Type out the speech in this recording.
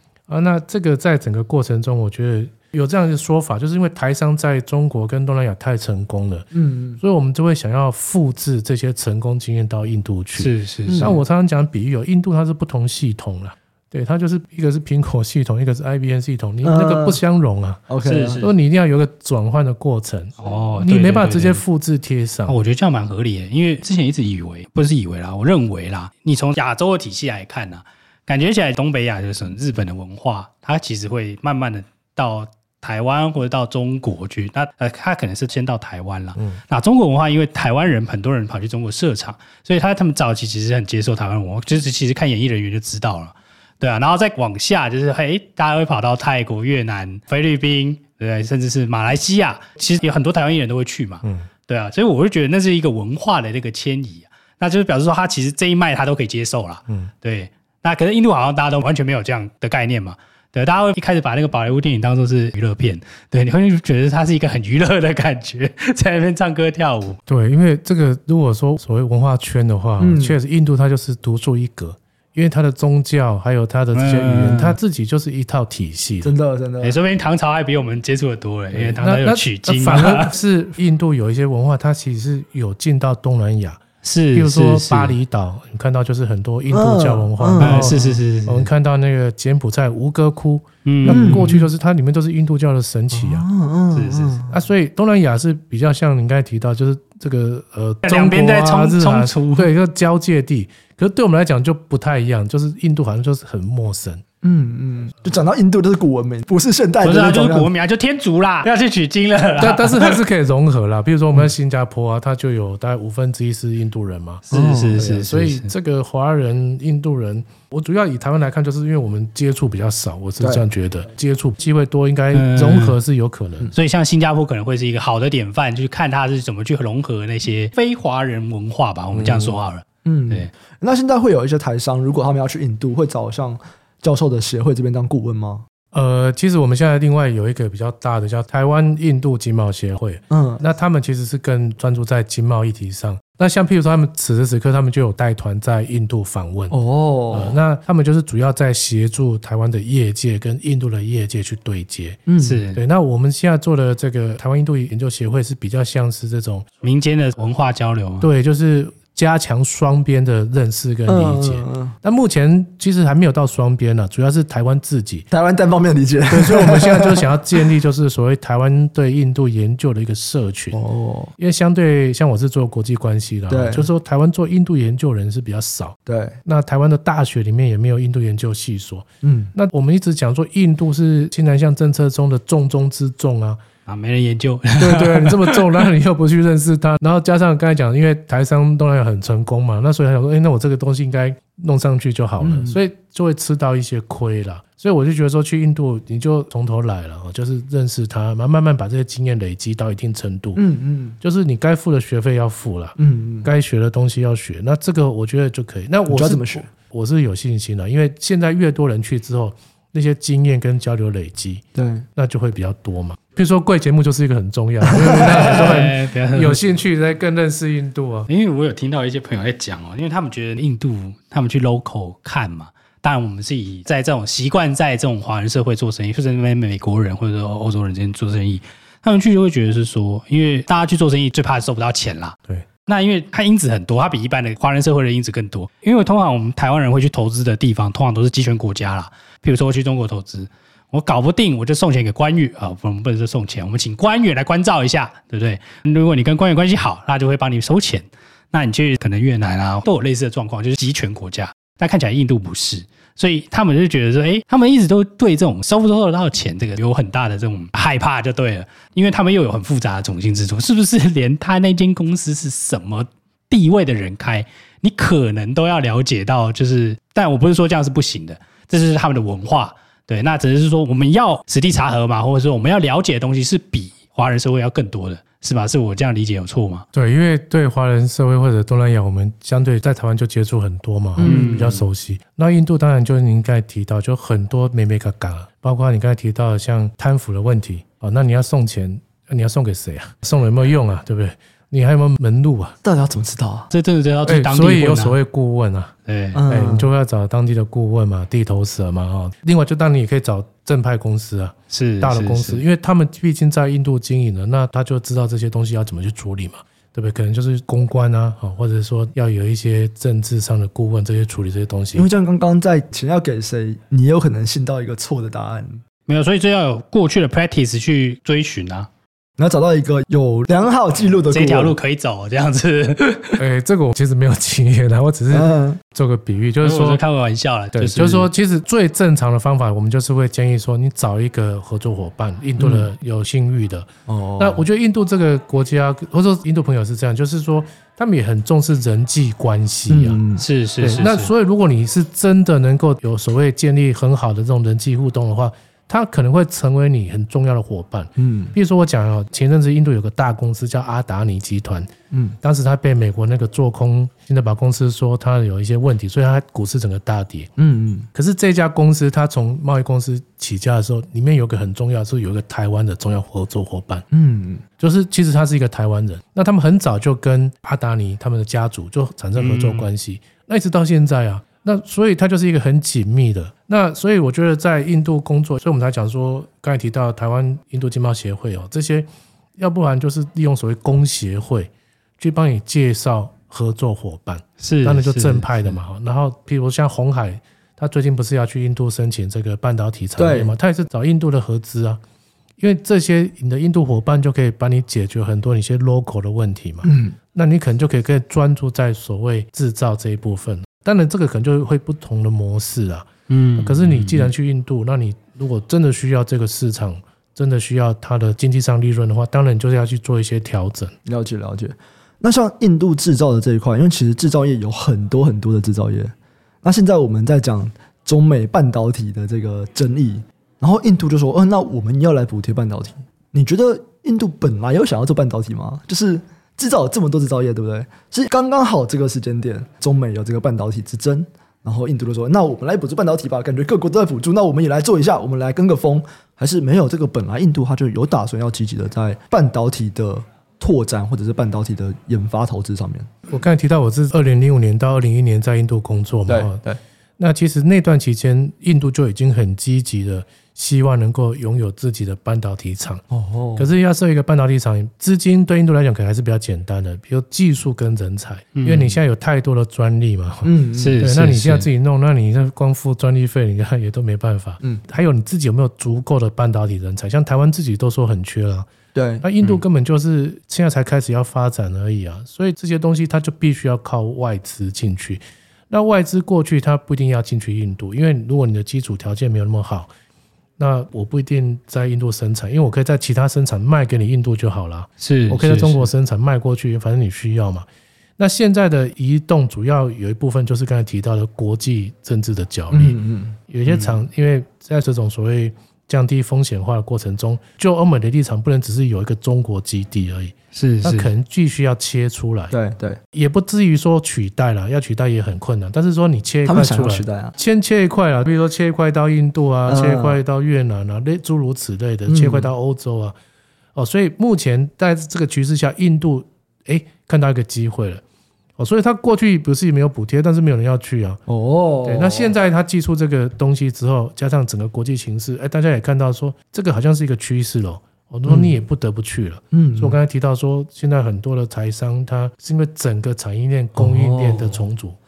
啊。那这个在整个过程中，我觉得有这样的说法，就是因为台商在中国跟东南亚太成功了，嗯，所以我们就会想要复制这些成功经验到印度去。是是是，那我常常讲比喻哦，印度它是不同系统啦，对，它就是一个是苹果系统，一个是 IBM 系统，你那个不相容啊。 OK，是啊是所以你一定要有一个转换的过程，哦，你对没办法对直接对复制贴上啊，。我觉得这样蛮合理的，因为之前一直以为不是以为啦，我认为啦，你从亚洲的体系来看呢、感觉起来东北亚就是日本的文化，它其实会慢慢的到台湾或者到中国去，那呃，它可能是先到台湾啦。那中国文化，因为台湾人很多人跑去中国设厂，所以他他们早期其实很接受台湾文化，就是其实看演艺人员就知道了。对啊，然后再往下就是，嘿，大家会跑到泰国、越南、菲律宾，对不对，甚至是马来西亚，其实有很多台湾艺人都会去嘛。对啊，所以我会觉得那是一个文化的那个迁移、啊，那就是表示说他其实这一脉他都可以接受啦。嗯，对。那可是印度好像大家都完全没有这样的概念嘛。对，大家会一开始把那个宝莱坞电影当做是娱乐片，对，你会觉得它是一个很娱乐的感觉， 在那边唱歌跳舞。对，因为这个如果说所谓文化圈的话，嗯确实印度它就是独树一格，因为它的宗教还有它的这些语言，嗯它自己就是一套体系。真的真的哎、，说不定唐朝还比我们接触的多了，因为唐朝呃那有那取经反而啊，是印度有一些文化，它其实是有进到东南亚， 是，比如说是是巴哦厘岛，你看到就是很多印度教文化，嗯然嗯，后是是是，是我们看到那个柬埔寨吴哥窟，那嗯，过去就是它里面都是印度教的神奇啊。嗯是是是，啊，所以东南亚是比较像你刚才提到，就是这个呃，两边中国啊在冲日韩冲突对，就交界地。可是对我们来讲就不太一样，就是印度好像就是很 陌生。嗯嗯，就讲到印度都是古文明，不是现代不的是啊，那就种是样国子，民啊，就天竺啦，不要去取经了啦。但但是还是可以融合啦，比如说我们在新加坡啊，它就有大概五分之一是印度人嘛。是是对啊是，所以是这个华人、印度人，我主要以台湾来看，就是因为我们接触比较少，我是这样觉得，接触机会多，应该嗯融合是有可能。所以像新加坡可能会是一个好的典范，就是看它是怎么去融合那些非华人文化吧，我们这样说好了。嗯，对，那现在会有一些台商，如果他们要去印度，会找像教授的协会这边当顾问吗？呃，其实我们现在另外有一个比较大的叫台湾印度经贸协会，嗯那他们其实是更专注在经贸议题上。那像譬如说，他们此时此刻他们就有带团在印度访问。呃哦，那他们就是主要在协助台湾的业界跟印度的业界去对接。嗯，是对，那我们现在做的这个台湾印度研究协会是比较像是这种，嗯民间的文化交流嘛？对，就是加强双边的认识跟理解。嗯嗯嗯但目前其实还没有到双边呢，主要是台湾自己。台湾单方面理解。对，所以我们现在就想要建立，就是所谓台湾对印度研究的一个社 群。哦，因为相对像我是做国际关系的啊，对就是说台湾做印度研究人是比较少，对，那台湾的大学里面也没有印度研究系所。嗯，那我们一直讲说印度是新南向政策中的重中之 重啊，啊，没人研究，对对，你这么重，然后你又不去认识它，然后加上刚才讲，因为台商东南亚很成功嘛，那所以他想说，哎，那我这个东西应该弄上去就好了，嗯所以就会吃到一些亏啦。所以我就觉得说，去印度你就从头来了，哦就是认识它，然后慢慢把这些经验累积到一定程度，嗯嗯就是你该付的学费要付了，嗯嗯，该学的东西要学，那这个我觉得就可以。那你我知道是怎么学？我是有信心的，因为现在越多人去之后，那些经验跟交流累积，对，那就会比较多嘛。譬如说贵节目就是一个很 重要，因为让很多 人 哎不要喝有兴趣在更认识印度啊。因为我有听到一些朋友在讲哦，因为他们觉得印度，他们去 local 看嘛。当然，我们是以在这种习惯在这种华人社会做生意，或者那边美国人或者说欧洲人之间做生意，他们去就会觉得是说，因为大家去做生意最怕收不到钱啦。对，那因为它因子很多，它比一般的华人社会的因子更多。因为通常我们台湾人会去投资的地方，通常都是集权国家啦。譬如说我去中国投资，我搞不定，我就送钱给官员啊，不我们不能说送钱，我们请官员来关照一下，对不对？如果你跟官员关系好，那就会帮你收钱。那你去可能越南啊，都有类似的状况，就是集权国家。但看起来印度不是，所以他们就觉得说，诶，他们一直都对这种收不收得到钱这个有很大的这种害怕，就对了，因为他们又有很复杂的种姓制度，是不 是连他那间公司是什么地位的人开，你可能都要了解到，就是，但我不是说这样是不行的，这就是他们的文化。对，那只是说我们要实地查核嘛，或者说我们要了解的东西是比华人社会要更多的，是吧？是我这样理解有错吗？对，因为对华人社会或者东南亚，我们相对在台湾就接触很多嘛，嗯比较熟悉。那印度当然就是您刚才提到，就很多美美嘎嘎，包括你刚才提到的像贪腐的问题啊、哦那你要送钱，你要送给谁啊？送了有没有用啊？对不对？你还有没有门路啊？到底要怎么知道啊？这真的就要去哎当地所问、啊以有所谓顾问啊，对，哎、你嗯，就要找当地的顾问嘛，地头蛇嘛，哦。另外，就当然你也可以找正派公司啊，是大的公司，是是因为他们毕竟在印度经营了，那他就知道这些东西要怎么去处理嘛，对不对？可能就是公关啊，哦或者说要有一些政治上的顾问这些处理这些东西因为。就像刚刚在钱要给谁，你也有可能信到一个错的答案，没有，所以这要有过去的 practice 去追寻啊，你要找到一个有良好记录的这条顾路问。可以走，这样子。哎，这个我其实没有 经验啊，我只是嗯，做个比喻，就就是 说。开个玩笑了，对，是就是说，其实最正常的方法，我们就是会建议说，你找一个合作伙伴，印度嗯的有信誉的，哦那我觉得印度这个国家，或者说印度朋友是这样，就是说他们也很重视人际关系啊。嗯，是对是是，那是所以如果你是真的能够有所谓建立很好的这种人际互动的话，他可能会成为你很重要的伙伴。嗯比如说我讲哦，前阵子印度有个大公司叫阿达尼集团，嗯当时他被美国那个做空新德堡公司说他有一些问题，所以他股市整个大跌。嗯可是这家公司它从贸易公司起家的时候，里面有个很重要，是有一个台湾的重要合作伙伴。嗯就是其实他是一个台湾人，那他们很早就跟阿达尼他们的家族就产生合作关系，那一直到现在啊，那所以他就是一个很紧密的。那所以我觉得在印度工作，所以我们才讲说，刚才提到台湾印度经贸协会哦，这些要不然就是利用所谓工协会去帮你介绍合作伙伴，是当然就是正派的嘛。哦然后譬如像红海，他最近不是要去印度申请这个半导体产业嘛，他也是找印度的合资啊。因为这些你的印度伙伴就可以帮你解决很多你一些 local 的问题嘛，嗯，那你可能就可以更专注在所谓制造这一部分。当然，这个可能就会不同的模式啊。嗯可是你既然去印度，那你如果真的需要这个市场，真的需要它的经济上利润的话，当然就是要去做一些调整。了解了解。那像印度制造的这一块，因为其实制造业有很多很多的制造业。那现在我们在讲中美半导体的这个争议，然后印度就说：“嗯、那我们要来补贴半导体。”你觉得印度本来有想要做半导体吗？就是制造有这么多制造业，对不对？是刚刚好这个时间点，中美有这个半导体之争，然后印度就说：“那我们来补助半导体吧。”感觉各国都在补助，那我们也来做一下，我们来跟个风。还是没有这个本来印度它就有打算要积极的在半导体的拓展或者是半导体的研发投资上面。我刚才提到我是二零零五年到二零一年在印度工作嘛，哦对，那其实那段期间印度就已经很积极的希望能够拥有自己的半导体厂。哦可是要设一个半导体厂，资金对印度来讲可能还是比较简单的，比如技术跟人才，因为你现在有太多的专利嘛。嗯，是嗯对，是，那你现在是自己弄，那你这光付专利费，你看也都没办法。嗯，还有你自己有没有足够的半导体人才？像台湾自己都说很缺啊了、对，那印嗯度根本就是现在才开始要发展而已啊，所以这些东西它就必须要靠外资进去。那外资过去它不一定要进去印度，因为如果你的基础条件没有那么好，那我不一定在印度生产，因为我可以在其他生产卖给你印度就好了。是，我可以在是中国生产卖过去，反正你需要嘛。那现在的移动主要有一部分就是刚才提到的国际政治的角力，嗯嗯，有些厂因为在这种所谓降低风险化的过程中，就欧美的立场不能只是有一个中国基地而已，是那是可能必须要切出来，对对，也不至于说取代了，要取代也很困难。但是说你切一他块们想出要来取，代啊，先切一块啊，比如说切一块到印度啊，嗯切一块到越南啊，类诸如此类的，嗯切一块到欧洲啊。哦，所以目前在这个局势下，印度哎看到一个机会了。哦，所以他过去不是没有补贴，但是没有人要去啊。哦，对，那现在他寄出这个东西之后，加上整个国际形势，哎，大家也看到说这个好像是一个趋势咯。我说嗯你也不得不去了。嗯，所以我刚才提到说，现在很多的台商，它是因为整个产业链、供应链的重哦组，